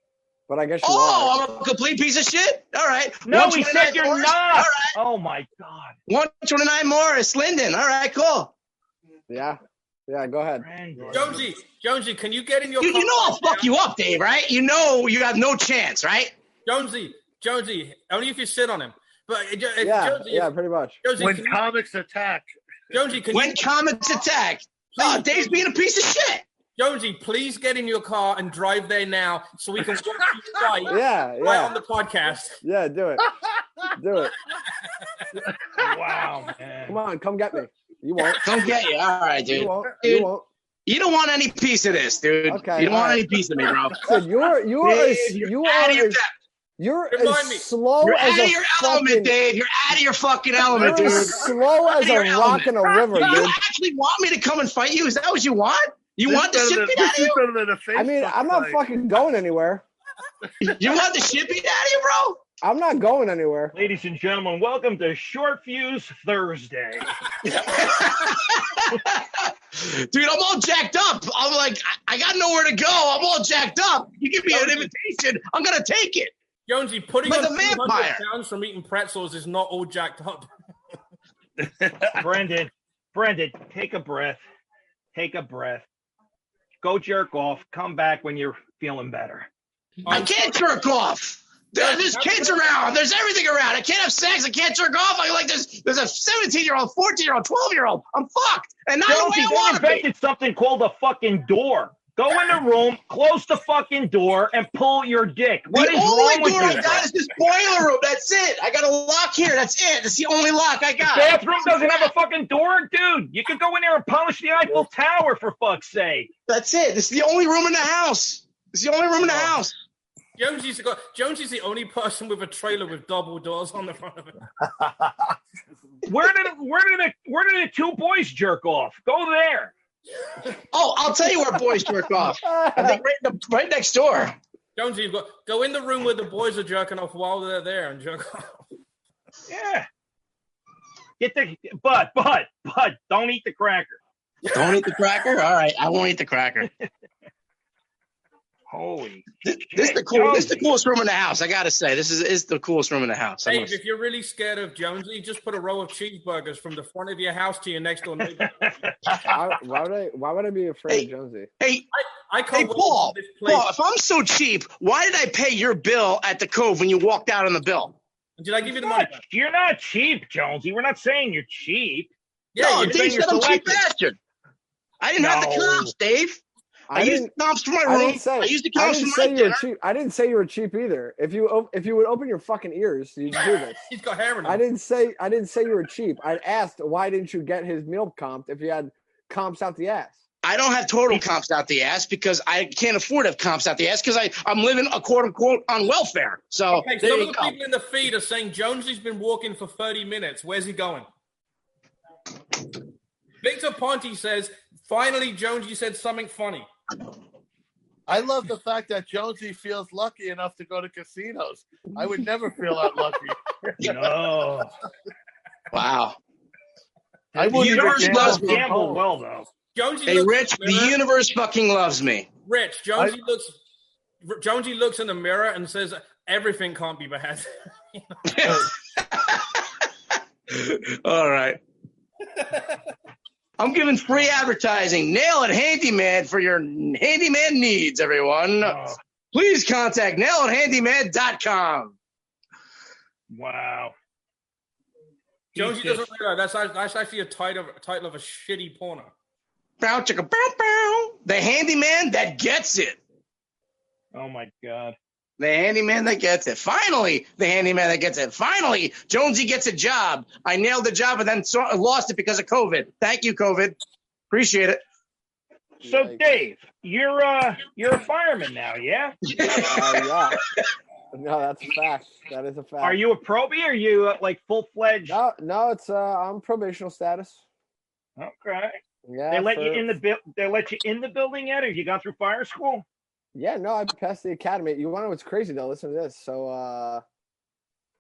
But I guess you are. Oh, I'm a complete piece of shit? All right. no, he said 129 you're Morris? not. All right. Oh my god, 129 Morris, Linden. All right, cool. Yeah. Yeah. Go ahead. Brandon. Jonesy, Jonesy, can you get in your You, you comp know I'll right now? fuck you up, Dave, right? You know you have no chance, right? Jonesy, Jonesy, only if you sit on him. But if, if Yeah. Jonesy, Yeah. Pretty much. Jonesy, When can you- comics attack, Jonesy, can you When comets attack. Oh, Dave's being a piece of shit. Jonesy, please get in your car and drive there now so we can watch you fight Yeah. right on Yeah. the podcast. Yeah. Do it. Do it. Wow, Come man. on. Come get me. You won't. Come get you. All right, You dude. won't. Dude. You won't. You don't want any piece of this, dude. Okay, you don't want all right. any piece of me, bro. Listen, you're you are Dave, as, you're you out are of your as, depth. you're Remind as me. slow You're as out a of your fucking, element, Dave. You're out of your fucking element, You're dude. as slow as You're out of a your rock in a river, Do you dude. actually want me to come and fight you? Is that what you want? You want the This is shit better beat out of than- this is you? better than a I mean, Facebook I'm not fight. fucking going anywhere. You want the shit beat out of you, bro? I'm not going anywhere. Ladies and gentlemen, welcome to Short Fuse Thursday. Dude, I'm all jacked up. I'm like, I, I got nowhere to go. I'm all jacked up. You give me an invitation, I'm gonna take it. Jonesy, putting But on the 200 vampire! pounds from eating pretzels is not all jacked up. Brendan, Brendan, take a breath. Take a breath. Go jerk off. Come back when you're feeling better. I Um, can't jerk off. There- There's kids around. There's everything around. I can't have sex. I can't jerk off. I like there's there's a 17 year old, 14 year old, 12 year old. I'm fucked, and not the way Jonesy, I they want to be. invented something called a fucking door. Go in the room, close the fucking door, and pull your dick. What the is only wrong with door I you? got is this boiler room. That's it. I got a lock here. That's it. That's the only lock I got. Bathroom doesn't have a fucking door, dude. You could go in there and polish the Eiffel Tower for fuck's sake. That's it. This is the only room in the house. It's the only room in the house. Jonesy's got Jonesy's the only person with a trailer with double doors on the front of it. Where did where did the where did the two boys jerk off? Go there. Oh, I'll tell you where boys jerk off. I think right, in the, right next door. Jonesy, you've got go in the room where the boys are jerking off while they're there and jerk off. Yeah. Get the but but but don't eat the cracker. Don't eat the cracker. All right, I won't eat the cracker. Holy This, this the cool. This the coolest room in the house. I gotta say, this is is the coolest room in the house. I'm Dave, gonna- if you're really scared of Jonesy, just put a row of cheeseburgers from the front of your house to your next door neighbor. Why, why would I? Why would I be afraid Hey. of Jonesy? Hey, I hey, can't wait Paul, for this place. Paul. If I'm so cheap, why did I pay your bill at the Cove when you walked out on the bill? Did I give you the You're money? not, back? you're not cheap, Jonesy. We're not saying you're cheap. Yeah, no, you saying Dave you're said I'm cheap selective. bastard. I didn't have the No. comps, Dave. I, I, used didn't. the comps for my I room. didn't say. I used the I comps didn't for my say you dinner. were cheap. I didn't say you were cheap either. If you op- if you would open your fucking ears, you'd do this. he's got hair in I him. didn't say I didn't say you were cheap. I asked why didn't you get his meal comped if you had comps out the ass. I don't have total comps out the ass because I can't afford to have comps out the ass because I I'm living a quote unquote on welfare. So Okay, there some you of the go. people in the feed are saying Jonesy's been walking for 30 minutes. Where's he going? Victor Ponte says, finally, Jonesy said something funny. I love the fact that Jonesy feels lucky enough to go to casinos. I would never feel that lucky. No. Wow. I The wouldn't even universe gamble Gamble, loves from me. gamble home. well though. Jonesy Hey, looks Rich, in the the mirror. universe fucking loves me. Rich, Jonesy looks. R- Jonesy looks in the mirror and says, "Everything can't be bad." Oh. All right. I'm giving free advertising. Nail it Handyman for your handyman needs, everyone. Oh, Please contact nailathandyman.com. wow. Jonesy Jesus. doesn't realize that's act- that's actually a title of, title of a shitty porno. Bow chicka bow bow. The handyman that gets it. Oh my god. The handyman that gets it. Finally, the handyman that gets it. Finally, Jonesy gets a job. I nailed the job and then saw, lost it because of COVID. Thank you, COVID. Appreciate it. So Yikes. Dave, you're uh you're a fireman now, yeah? Uh, yeah. No, that's a fact. That is a fact. Are you a probie? Are you uh, like full fledged? No, no, it's uh, I'm probational status. Okay. Yeah. They let for- you in the buil- they let you in the building yet? Or you gone through fire school? Yeah, no, I passed the academy. You want to know what's crazy though? Listen to this. So, uh,